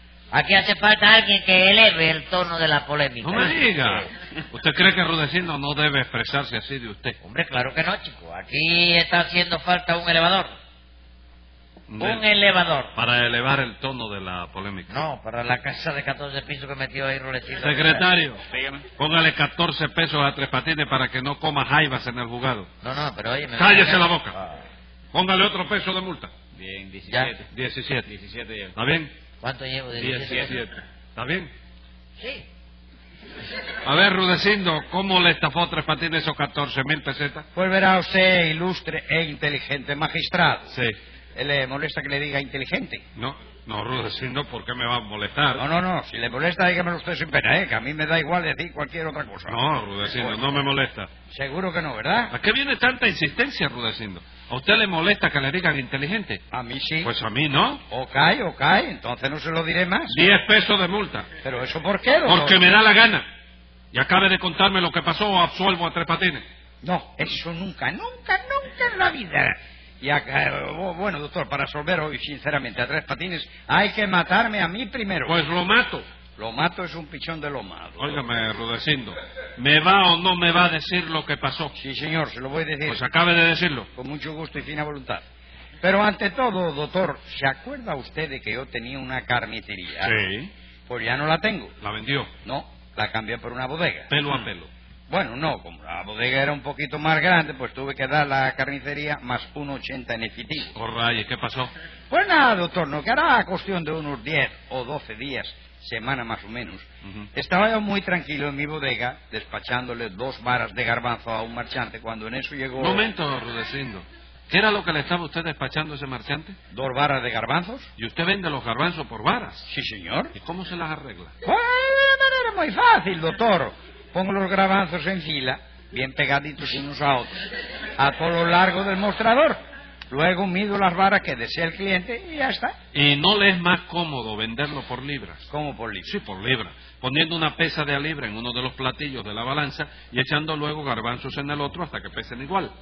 Aquí hace falta alguien que eleve el tono de la polémica. No me diga. ¿Usted cree que Rudecindo no debe expresarse así de usted? Hombre, claro que no, chico. Aquí está haciendo falta un elevador. De- e- Un elevador. Para elevar el tono de la polémica. No, para la casa de 14 pisos que metió ahí Rulecindo. Secretario, póngale 14 pesos a Tres Patines para que no coma jaivas en el jugado. No, no, pero oye... ¡Cállese la boca! Ah. Póngale otro peso de multa. Bien, 17. Ya. 17. 17 ya. ¿Está bien? ¿Cuánto llevo? 17. ¿Está bien? Sí. A ver, Rudecindo, ¿cómo le estafó Tres Patines esos 14 mil pesetas? Pues verá usted, ilustre e inteligente magistrado. Sí. Eh, ¿Le molesta que le diga inteligente? No, no, Rudecindo, ¿por qué me va a molestar? No, no, no. Si le molesta, dígamelo usted sin pena, ¿eh? Que a mí me da igual decir cualquier otra cosa. No, Pues, Rudecindo, no me molesta. Seguro que no, ¿verdad? ¿A qué viene tanta insistencia, Rudecindo? ¿A usted le molesta que le digan inteligente? A mí sí. Pues a mí no. O cae, o cae. Entonces no se lo diré más. 10 pesos de multa. ¿Pero eso por qué, doctor? Porque me da la gana. Y acabe de contarme lo que pasó o absuelvo a Tres Patines. No, eso nunca, nunca, nunca en la vida. Y acá, bu- bueno, doctor, para resolver hoy, sinceramente, a tres patines, hay que matarme a mí primero. Pues lo mato. Lo mato es un pichón de loma. doctor. Óigame, Rudecindo. ¿Me va o no me va a decir lo que pasó? Sí, señor, se lo voy a decir Pues acabe de decirlo. con mucho gusto y fina voluntad. Pero ante todo, doctor, ¿se acuerda usted de que yo tenía una carnicería? Sí. Pues ya no la tengo. La vendió. No, la cambié por una bodega. Mm. Pelo a pelo. Bueno, no, como la bodega era un poquito más grande, pues tuve que dar la carnicería más 1,80 en efectivo. Oh, rayos, ¿qué pasó? Pues nada, doctor, no, que hará cuestión de unos 10 o 12 días, semana más o menos. Ujú. Estaba yo muy tranquilo en mi bodega, despachándole dos varas de garbanzo a un marchante, cuando en eso llegó... Un momento, Rudecindo. ¿Qué era lo que le estaba usted despachando a ese marchante? ¿Dos varas de garbanzos? Y usted vende los garbanzos por varas. Sí, señor. ¿Y cómo se las arregla? Pues de manera muy fácil, doctor. Pongo los garbanzos en fila, bien pegaditos unos a otros, a todo lo largo del mostrador. Luego mido las varas que desea el cliente y ya está. ¿Y no le es más cómodo venderlo por libras? Como por libre. Sí, por libra. Poniendo una pesa de a libra en uno de los platillos de la balanza y echando luego garbanzos en el otro hasta que pesen igual.